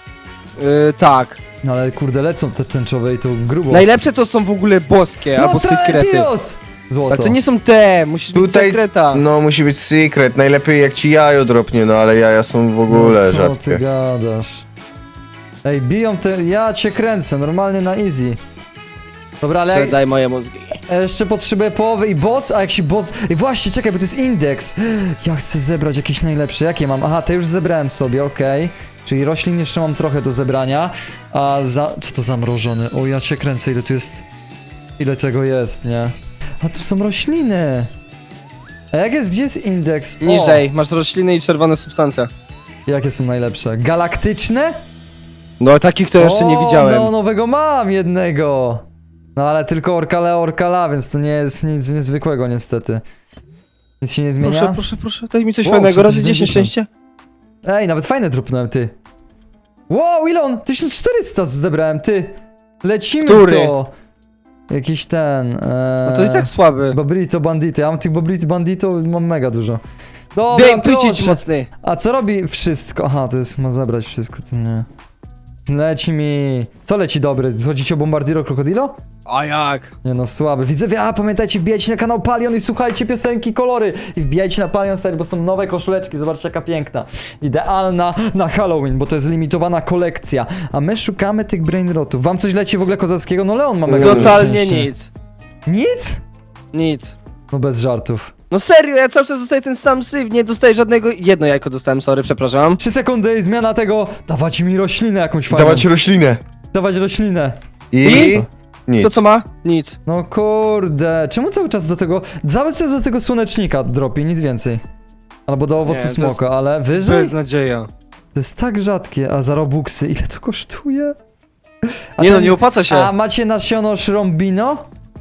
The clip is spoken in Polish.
Yy, tak. No ale kurde, lecą te tęczowe i to grubo. Najlepsze to są w ogóle boskie albo sekrety. Etios! Złoto. Ale to nie są te, musisz mieć Tutaj, sekreta. no musi być secret. Najlepiej jak ci jajo dropnie, no ale jaja są w ogóle no, co ty rzadkie. gadasz? Ej, biją te... Ja cię kręcę, normalnie na easy. Dobra, ale Sprzedaj moje mózgi. jeszcze potrzebuję połowy i boss, a jak się boss... Ej, właśnie, czekaj, bo to jest indeks. Ja chcę zebrać jakieś najlepsze. Jakie mam? Aha, te już zebrałem sobie, okej. Czyli roślin jeszcze mam trochę do zebrania. A za... Co to zamrożony? O, ja cię kręcę, ile tu jest... Ile tego jest, nie? A tu są rośliny. A jak jest, gdzie jest indeks? O, Niżej, masz rośliny i czerwone substancje. jakie są najlepsze? Galaktyczne? No takich to jeszcze nie O, widziałem. No, nowego mam jednego. No ale tylko Orkala Orkala, więc to nie jest nic niezwykłego niestety. Nic się nie zmienia? Proszę, proszę, proszę, daj mi coś Wow, fajnego, razy 370. 10 szczęście. Ej, nawet fajne trupnąłem, ty. Wow, ile on? 1400 zebrałem, ty. Lecimy Który? w to. Jakiś ten... Ee... No to jest tak słaby. Bobrito Bandity, ja mam tych Bobrito Bandito, mam mega dużo. Dobra, Dej, proszę. mocny. A co robi wszystko? Aha, to jest, ma zabrać wszystko, to nie. Leci mi... Co leci dobre? Chodzicie o Bombardiro Crocodilo? A jak? Nie no, słaby. Widzowie, a pamiętajcie, wbijajcie na kanał Palion i słuchajcie piosenki, kolory. I wbijajcie na Palion Style, bo są nowe koszuleczki, zobaczcie jaka piękna. Idealna na Halloween, bo to jest limitowana kolekcja. A my szukamy tych brainrotów. Wam coś leci w ogóle kozackiego? No Leon ma mega dużo Totalnie nic. Nic? Nic. No bez żartów. No serio, ja cały czas dostaję ten sam syf, nie dostaję żadnego... Jedno jajko dostałem, sorry, przepraszam. Trzy sekundy i zmiana tego. Dawać mi roślinę jakąś fajną. Dawać roślinę. Dawać roślinę. I... I? Nic. To co ma? Nic. No kurde, czemu cały czas do tego. Cały czas do tego słonecznika dropi, nic więcej. Albo do owocu Nie, to jest- smoka, ale wyżej? Beznadzieja. To jest tak rzadkie, a za robuxy, ile to kosztuje? A Nie no, ten- nie opłaca się. A macie nasiono szrombino?